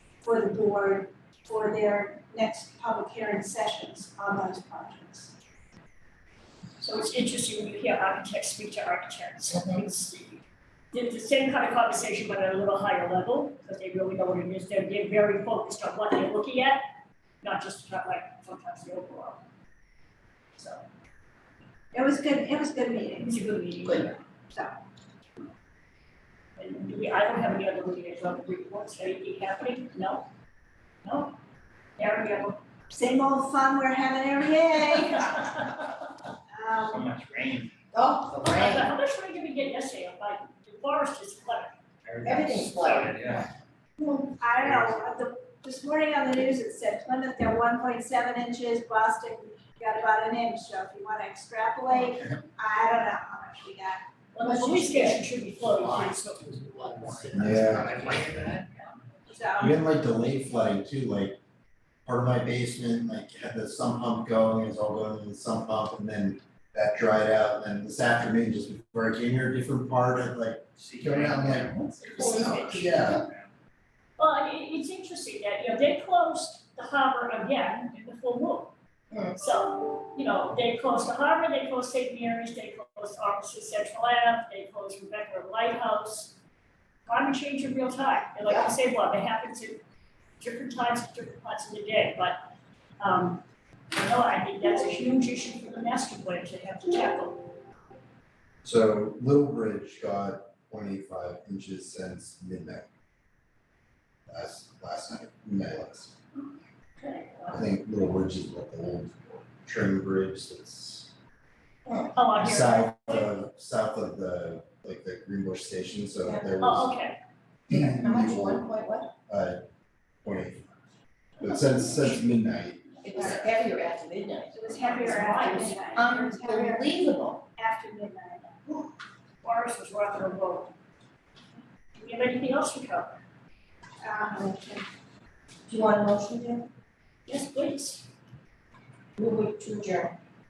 for the board for their next public hearing sessions on those projects. So it's interesting when you hear architects speak to architects, it's the, the same kind of conversation, but at a little higher level, because they really know what it is, they're, they're very focused on what they're looking at, not just kind of like sometimes the overall. So, It was good, it was good meetings, it's a good meeting. Good. so. And do we, I don't have any other meeting, I don't reports, anything happening, no? No? There we go. Same old fun we're having every day. Um, So much rain. Oh, the rain, How much rain did we get yesterday, like, the forest is flooded? everything's flooded. Yeah. I don't know, uh, the, this morning on the news, it said Plymouth, they're one point seven inches, Boston got about an inch, so if you wanna extrapolate, I don't know how much we got. Well, the police station should be flooded, too, so. Yeah. uh, So, Even like delayed flooding too, like part of my basement, like had the sump pump going, it was all going in the sump pump and then that dried out, and then this afternoon, just before I came here, a different part of like, going out, I'm like, what's this? Holy shit. Yeah, Well, it, it's interesting that, you know, they closed the harbor again in the full moon. Hmm. So, you know, they closed the harbor, they closed St. Mary's, they closed Officer Central Ave, they closed Rebecca Lighthouse. Climate change in real time, and like you say, well, they happen to different times, at different parts of the day, but, um, you know, I think that's a huge issue for the master plan to have to tackle. so Little Bridge got point eight five inches since midnight. Last, last night, midnight last, Okay, I well, think Little Bridge is like the old trim bridge that's How long here? south of, south of the, like the Greenbush station, so Yeah. there Oh, was. okay. How much, one point what? Uh, point. But since, since midnight, It was heavier after midnight. it was heavier after midnight, it was heavier Unbelievable. after midnight. Forest was rock and roll. Do we have anything else to cover? Um, Do you want a motion, Jim? Yes, please. Move it to adjourn.